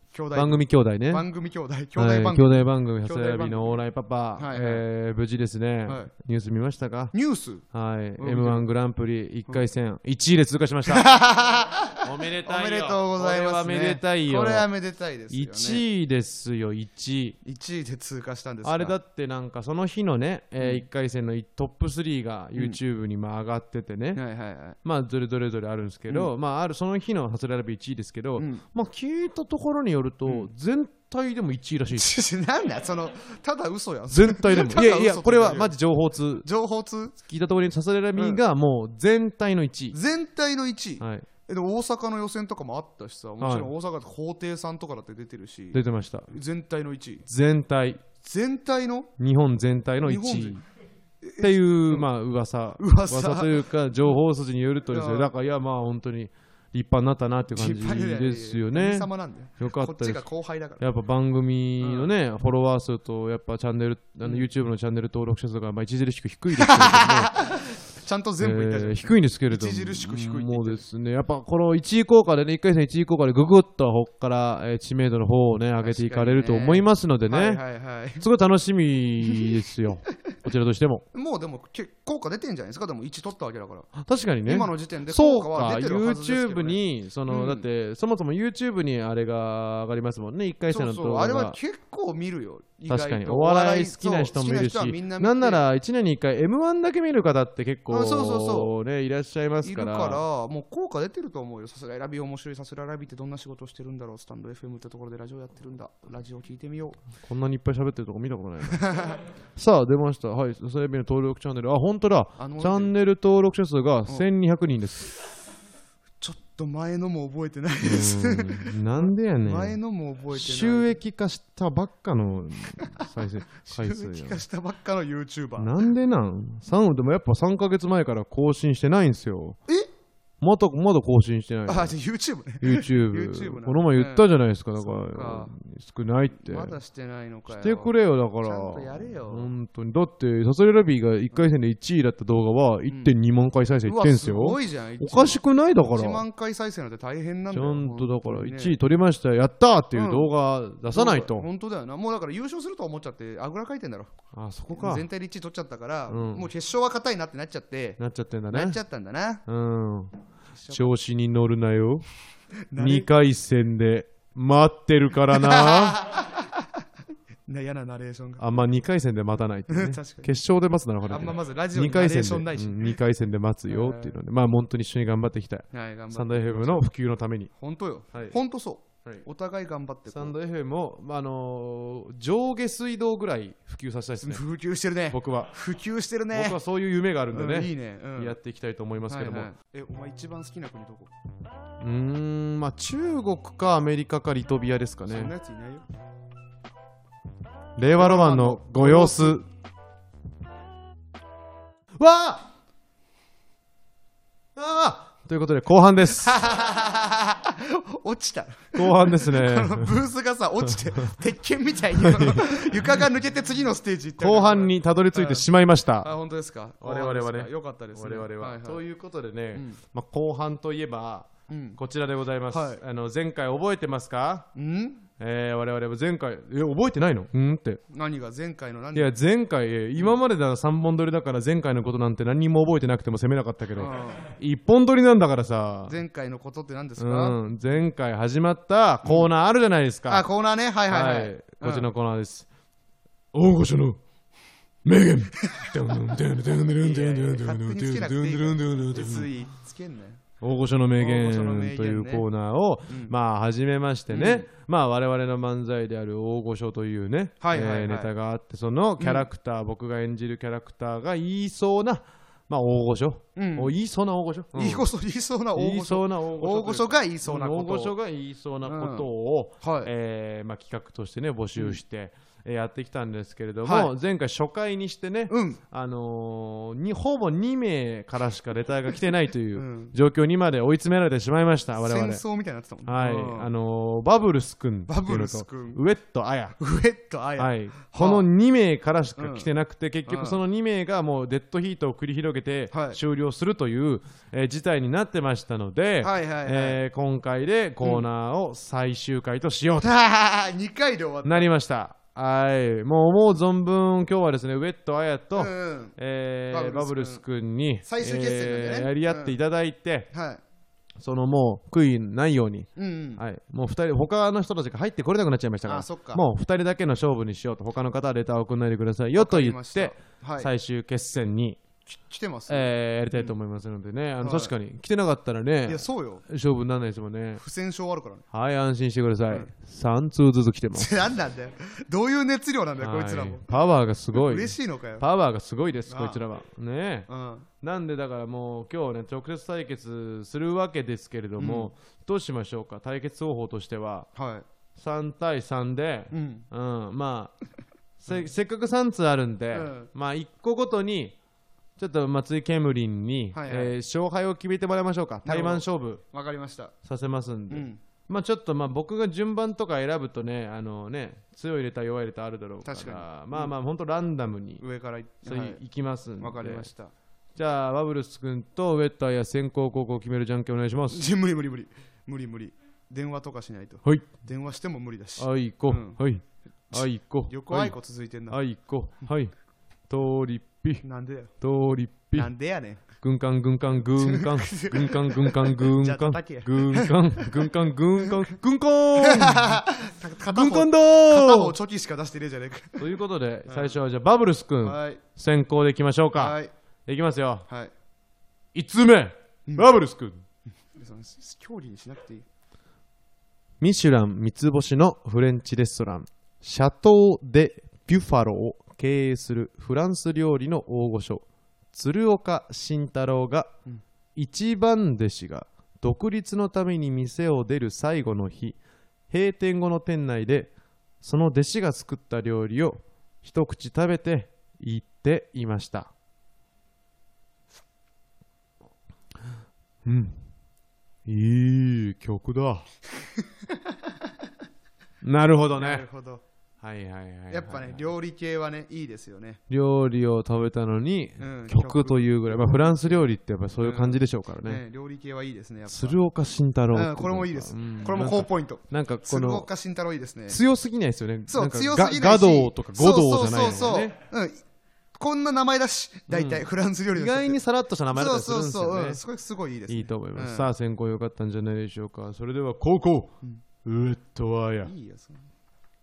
兄弟番組兄弟ね。番組兄弟兄弟はい番兄組、弟番組さすらいラビーのオーライパパはいはいえー無事ですねはい。ニュース見ましたか？ニュ ースはい。うん M1 グランプリ1回戦1位で通過しました。 おめでたいよ。おめでとうございまこす、ね、れはめでたいよ。これはめでたいですよ、ね、1 1位位ですよ1位。で通過したんですかあれだってなんかその日のね、え1回戦のいトップ3が YouTube にまあ上がっててね、はいはいはいまあどれどれどれあるんですけど、まああるその日のハズレラビ1位ですけど、うん まあ聞いたところによると、全体でも1位らしいですちょなんだそのただ嘘やん全体でもいやいやこれはマジジ情報通情報通聞いたところにハズレラビがもう全体の1位、全体の1位、はい、えでも大阪の予選とかもあったしさもちろん大阪って法廷さんとかだって出てるし、出てました全体の1位全体全体の日本全体の1日本位全っていう、まあ噂噂というか情報筋によるとですいよやだからいやまあ本当に立派になったなっていう感じですよね神様なんだよよかこっったちでがす後輩だからやっぱ番組のね、フォロワー数とやっぱチャンネルあの YouTube のチャンネル登録者数がまあ著しく低いですけれども、ちゃんと全部言ったじゃん、えー低いんですけれども著しく低いって言ってるもうですねやっぱこの1位効果でね1回戦1位効果でググッとこっから、えー知名度の方をね上げていかれると思いますのでねはいはいはいすごい楽しみです よこちらとしてももうでも結効果出てんじゃないですかでも1取ったわけだから、確かにね今の時点でそ効う果かは、出てるはずですけど、 YouTube ね、に、その、うんだって、そもそも YouTube にあれが上がりますもんね、1回戦そうのそ動う画あれはが。結構見るよ意外と確かに、お笑い好きな人もいるし、そう好きな人はみんな見てなんなら1年に1回 M1 だけ見る方って結構、あそうそうそね、いらっしゃいますいか。るからら、もう効果出てると思うよ。さすらいラビ面白い、さすらいラビってどんな仕事してるんだろう、スタンド FM ってところでラジオやってるんだ、ラジオ聞いてみよう。こんなにいっぱい喋ってるとこ見たことないな。 さあ、出ました。はい、それの登録チャンネル。あ、本当だ。あのチャンネル登録者数が1200人 です。ちょっと前のも覚えてないでうす。ーんなんでやね前ん。のも覚えてない。収益化したばっかの再生回数 収や益化したばっかの YouTuber。なんでなん三でもやっぱ3ヶ月前から更新してないんですよ。えまだまだ更新してないあ、じゃあ YouTube ね。 YouTube。 YouTube なんだこの前言ったじゃないですか、だかそらうか少ないって。まだしてないのかよ。してくれよ、だから。ちゃんとやれよ本当に。だって、サソリラビーが1回戦で1位だった動画は1.2万回再生いってんすうわすよご。いじゃん。おかしくないだから。 1ち万回再生なんて大変なんだよ。ゃんとだから本当にね1位取りましたよ、やったーっていう動画出さないと。本当だよな。もうだから優勝すると思っちゃって、あぐらかいてんだろ。あ、そこか。全体で1位取っちゃったから、うんもう決勝は硬いなってなっちゃって、なっちゃってんだなっねち。ゃったんだな。うん。調子に乗るなよ。 なれ2回戦で待ってるから なね嫌なナレーションが。あんま2回戦で待たない っていうね確かに決勝で待つならこれあんままずラジオ2にナレ回ー戦シで、ョンないし。 2回戦で待つよっていうので、まあ本当に一緒に頑張っていきたいはい、頑サ張ンっドて。 FM の普及のために、本当よはい。本当そう。お互い頑張ってこう。サンド FM を、まああのー上下水道ぐらい普及させたいですね普及してるね。僕は、普及してるね僕。はそういう夢があるんでね、うんいいね。うんやっていきたいと思いますけども、はいはいえ、お前一番好きな国どこうーんまあ中国かアメリカかリトビアですかそんなねやついないよ。 令和ロマンのご様子わあああということで後半です落ちた。後半ですね あのブースがさ、落 ちて、鉄拳みたいにあの床が抜けて次のステージ行ったから後半。にたどり着いてしまいましたあ、本当ですか。我々はねですかよかったですね。いということでね、うんまあ、後半といえばうん。こちらでございます、はいあの前回覚えてますか、うんえー、我々は前回え覚えてないのうんって何が前回の何いや前回えー今までなら3本撮りだから前回のことなんて何にも覚えてなくても責めなかったけど、う一本撮りなんだからさん前回のことって何ですうか、ん、前回始まったコーナーあるじゃないですか、あコーナーねはいはいはい、うんこっちのコーナーです。大御所の名言いやいや勝手につけなくていいから別につけんなよ大御所の名大言御所の名言ねというコーナーを、うんまあ始めましてね、うんまあ我々の漫才である大御所というね、はいはいはいえーネタがあってそのキャラクター、僕が演じるキャラクターが言いそうなまあ大御所、うんお言いそうな大御所、うん言いこそ言いそうな大言御いそ所うな大御所大御所が言いそうなことを大御所が言いそうなことを、うんはいえーまあ、企画としてね募集して、えーやってきたんですけれども、は前回初回にしてね、うんあのーにほぼ2名からしかレターが来てないといううん状況にまで追い詰められてしまいました、我戦々。争みたいになってたもんねはい、うんあのーバブルス君っていうのとバブルス君ウェットアヤ、ウェットアヤ、はい、この2名からしか来てなくて、結局その2名がもうデッドヒートを繰り広げてはい終了するという、えー事態になってましたので、はいはいはいえー今回でコーナーを最終回としようと は2回で終わったなりました。はい、もう思う存分今日はですねウェットアヤと、うんえーババブブルルスス君に最終決戦なんでねえーやり合っていただいて、はいそのもう悔いないように、うんうんはい、もう2人他の人たちが入ってこれなくなっちゃいましたからあそっかもう2人だけの勝負にしようと他の方はレターを送らないでくださいよと言わかりまっ、してたはい最終決戦に、き来てますねえーやりたいと思いますのでね、あのはい確かに来てなかったらいねやそうよ勝負にならないですもんね不戦勝あるからね はい安心してください、うん3通ずつ来てます何なんだよどういう熱量なんだよこいつらはもパワーがすごい嬉しいのかよパワーがすごいですなあこちらはねえうんなんでだからもう今日ね直接対決するわけですけれども、どうしましょうか対決方法としてはは3対3でい、うんうんまあせせっかく3通あるんで、うんまあ1個ごとにちょっと松井ケムリンに、はいはいえー勝敗を決めてもらいましょうかな対るほどマン勝負わかりましたさせますんうで、んまあちょっとまあ僕が順番とか選ぶとねあのね強いレター弱いレターあるだろうから確かまあまあ本当ランダムに、上からいそれはいいきますんで、わかりました じゃあバブルス君とウェッターや先行後攻決めるじゃんけんお願いしますじ無理無理無理無理無理電話とかしないとはい電話しても無理だしあいこ、うんはいあいこ横はあいいこ続いてんなあいこはいとりっぴなんでだよとりっぴなんでやねん軍艦軍艦軍 艦軍艦軍艦軍じゃあ艦叩け軍艦軍艦軍 艦軍艦た片軍方艦だ片方ーチョキしか出してねえじゃねえということで最初はじゃあバブルスか君はい先行でいきましょうはかいいきますよはい1通目バブルス君その競技にしなくていいミシュラン三つ星のフレンチレストラン、シャトー・デ・ビュファローを経営するフランス料理の大御所、鶴岡慎太郎が、うん一番弟子が独立のために店を出る最後の日、閉店後の店内で、その弟子が作った料理を一口食べて言っていました。うん。いい曲 だ。なるほどなるね。ほどはいはいはいはい。やっぱね料理系はねいいですよね料理を食べたのに、うん曲というぐらい、まあ、フランス料理ってやっぱそういう感じでしょうからね。ね料理系はいいですねやっぱ鶴岡慎太郎ってうんこれもいいですうんこれもな高んかポイントなんかこ鶴の岡慎太郎いいですね強すぎないですよね。そなんうか強すぎがな画いし道とか五道じゃないですよそうそうね。そうそううんこんな名前だし大体フランス料理意の人って外にさらっとした名前だったりするんですそうそうそう、ようねん、。すごいすごいいいですねいいと思います。うんさあ、先行良かったんじゃないでしょうか。それでは、高校、ウエットワイヤー。いいよその